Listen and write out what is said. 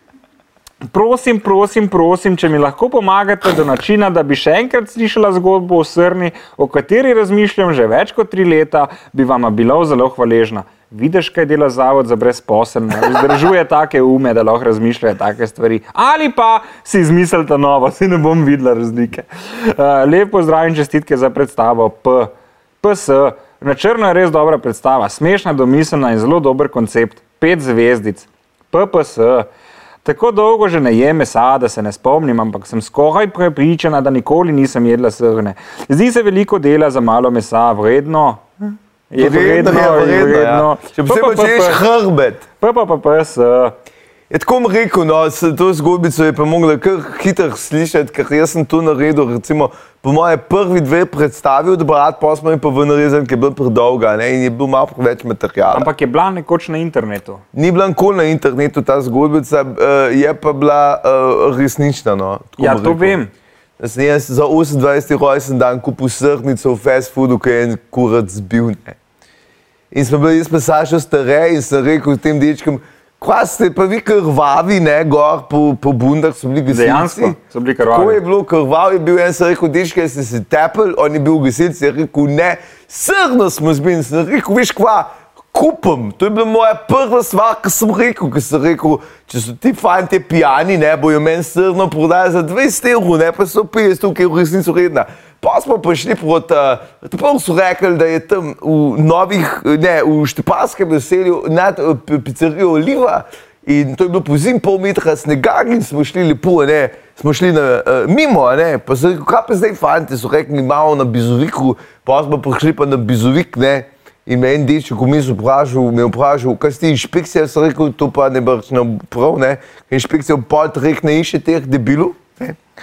Prosim, prosim, prosim, če mi lahko pomagate do načina, da bi še enkrat slišala zgodbo o srni, o kateri razmišljam že več kot tri leta, bi vama bila zelo hvaležna. Vidiš, kaj dela zavod za brezposelne, vzdržuje take ume, da lahko razmišljajo take stvari. Ali pa si izmislite novo, si ne bom videla razlike. Uh, lepo zdrav in čestitke za predstavo P. PS. Na črno je res dobra predstava, smešna, domiselna in zelo dober koncept. Pet zvezdic, PPS. Tako dolgo že ne jem mesa, da se ne spomnim, ampak sem skoraj prepričana, da nikoli nisem jedla srne. Zdi se veliko dela za malo mesa, vredno. Hm? Je vredno, ja, je vredno. Če posebej češ hrbet. PPPS. Je tako bom rekel, no, s to zgodbico je pa mogla kar hitro slišati, ker jaz sem to naredil, recimo, po moje prvi dve predstavi od brat, pa smo jih pa ven rezali, ker je bila predolga ne, in je bil malo preveč materijala. Ampak je bila nekoč na internetu. Ni bila nikoli na internetu ta zgodbica, eh, je pa bila eh, resnična. No, tako Ja, bom to rekel. vem. Da sem jaz za 28. rojsten dan kupil srnico v fast foodu, ki je en kurat zbil. Ne. In smo bili jaz pa Sašo stare in sem rekel tem dečkom, kva ste pa vi krvavi, ne, gor po, po bundah so bili gasilci. Dejansko so bili krvavi. Tako je bilo krvav, je bil en, sem rekel, dečke, ste se tepel, on je bil gasilci, je rekel, ne, srno smo zbili, sem rekel, veš kva, kupim. To je bila moja prva stvar, ki sem rekel, ki sem rekel, če so ti fanti pijani, ne bojo meni srno prodajali za 20 evrov, ne pa so 50 tukaj v resnici redna. Pa smo prišli proti, uh, pa so rekli, da je tam v novih, ne, v Štepanskem naselju nad eh, pi- picerijo Oliva in to je bilo pozim pol metra snega in smo šli lepo, a ne, smo šli na, uh, mimo, a ne, pa so rekli, kaj pa zdaj fanti, so rekli, imamo na bizoviku, pa smo prišli pa na bizovik, ne, in me je en deček vmes vprašal, me je vprašal, kaj ste inšpekcija, jaz sem rekel, to pa ne brčno prav, ne, inšpekcija v pol treh ne išče teh debilov, ne